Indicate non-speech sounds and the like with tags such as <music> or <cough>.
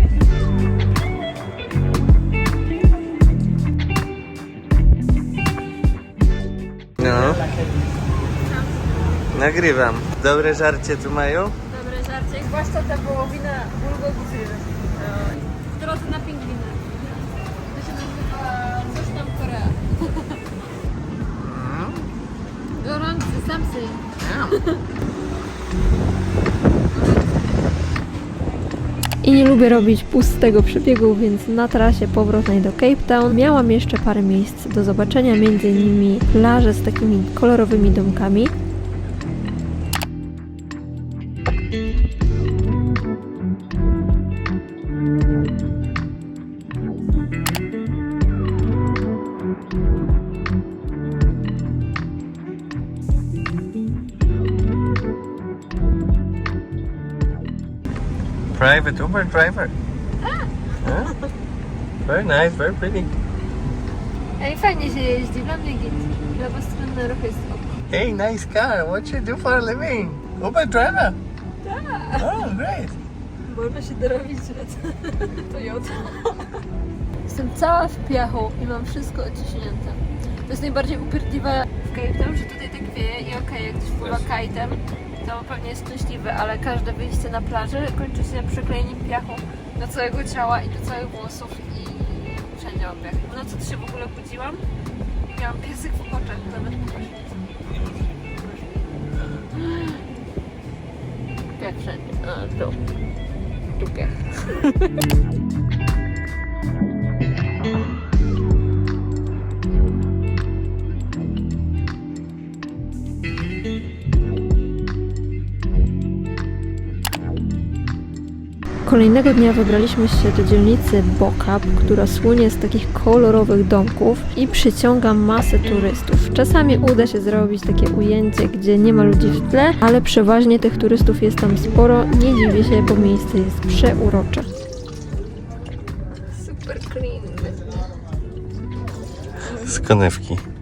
No. Nagrywam. Dobre żarcie tu mają? Dobre żarcie, zwłaszcza ta wołowina bulgogiry. W drodze na. Gorący, samsy. I nie lubię robić pustego przebiegu, więc na trasie powrotnej do Cape Town miałam jeszcze parę miejsc do zobaczenia, między innymi plaże z takimi kolorowymi domkami. Private Uber driver. Huh? Very nice, very pretty. Ej, fajnie się jeździ, dla mnie git. Lewostronny ruch jest ok. Hey, nice car. What you do for a living? Uber driver. Oh, great. Można się dorobić od <laughs> Toyota. Jestem cała w piachu i mam wszystko odciśnięte. To jest najbardziej upierdliwe w Cape Town, że tutaj tak wieje i okej, jak ktoś pływa kajtem, to pewnie jest szczęśliwy, ale każde wyjście na plaży kończy się przyklejeniem piachu do całego ciała i do całych włosów i wszędzie mam piach. W nocy się w ogóle budziłam i miałam piesek w oczach, nawet. Piach wszędzie. A, tu. Tu piach. <laughs> Kolejnego dnia wybraliśmy się do dzielnicy Bokap, która słynie z takich kolorowych domków i przyciąga masę turystów. Czasami uda się zrobić takie ujęcie, gdzie nie ma ludzi w tle, ale przeważnie tych turystów jest tam sporo. Nie dziwię się, bo miejsce jest przeurocze. Super clean. Z konewki.